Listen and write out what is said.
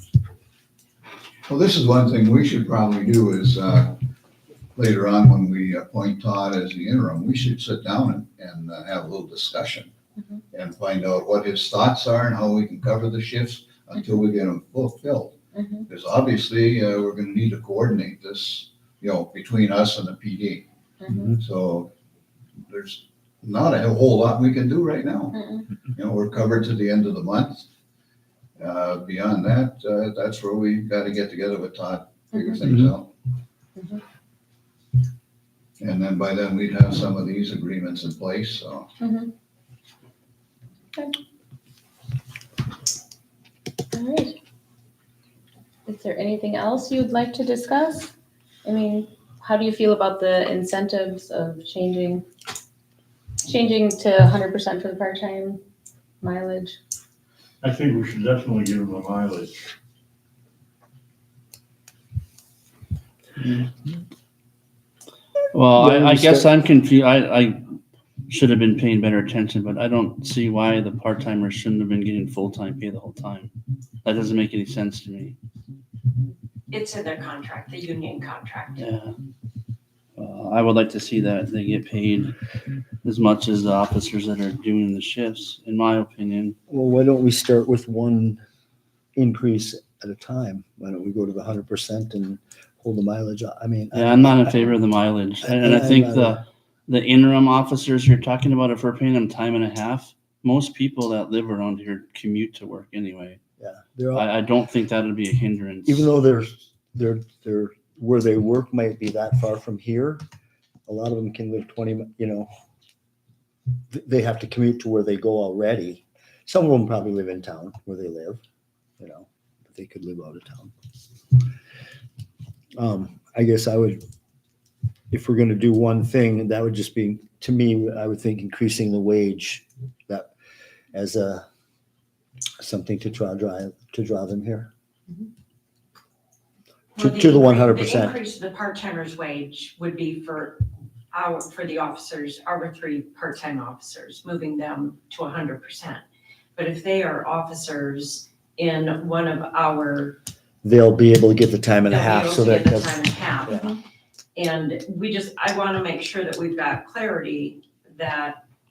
Well, this is one thing we should probably do is, uh, later on when we appoint Todd as the interim, we should sit down and, and uh, have a little discussion Mhm. and find out what his thoughts are and how we can cover the shifts until we get them fulfilled. Mhm. Because obviously, uh, we're gonna need to coordinate this, you know, between us and the PD. Mhm. So there's not a whole lot we can do right now. Mm-mm. You know, we're covered to the end of the month. Uh, Beyond that, uh, that's where we got to get together with Todd, figure things Mhm. out. Mhm. And then by then, we'd have some of these agreements in place, so. All right. Is there anything else you'd like to discuss? I mean, how do you feel about the incentives of changing, changing to hundred percent for the part-time mileage? I think we should definitely give them a mileage. Well, Yeah, I, I we guess said- I'm confused. I, I should have been paying better attention, but I don't see why the part timers shouldn't have been getting full time pay the whole time. That doesn't make any sense to me. It's in their contract, the union contract. Yeah. Uh, I would like to see that they get paid as much as the officers that are doing the shifts, in my opinion. Well, why don't we start with one increase at a time? Why don't we go to the hundred percent and hold the mileage? I mean. Yeah, I'm not in favor of the mileage. And and I think the, the interim officers you're talking about, if we're paying them time and a half, most people that live around here commute to work anyway. Yeah, they're all, I, I don't think that'd be a hindrance. even though they're, they're, they're, where they work might be that far from here. A lot of them can live twenty, mi- you know, th- they have to commute to where they go already. Some of them probably live in town where they live, you know, but they could live out of town. Um, I guess I would, if we're gonna do one thing, that would just be, to me, I would think increasing the wage that as a something to try, drive, to draw them here. To- Well, to the incre- 100%. The increase of the part-timer's wage would be for our, for the officers, our three part-time officers, moving them to hundred percent. But if they are officers in one of our they'll be able to get the time and a They'll be half able so to that, get the time and a half. And we just, I want to make sure that we've got clarity that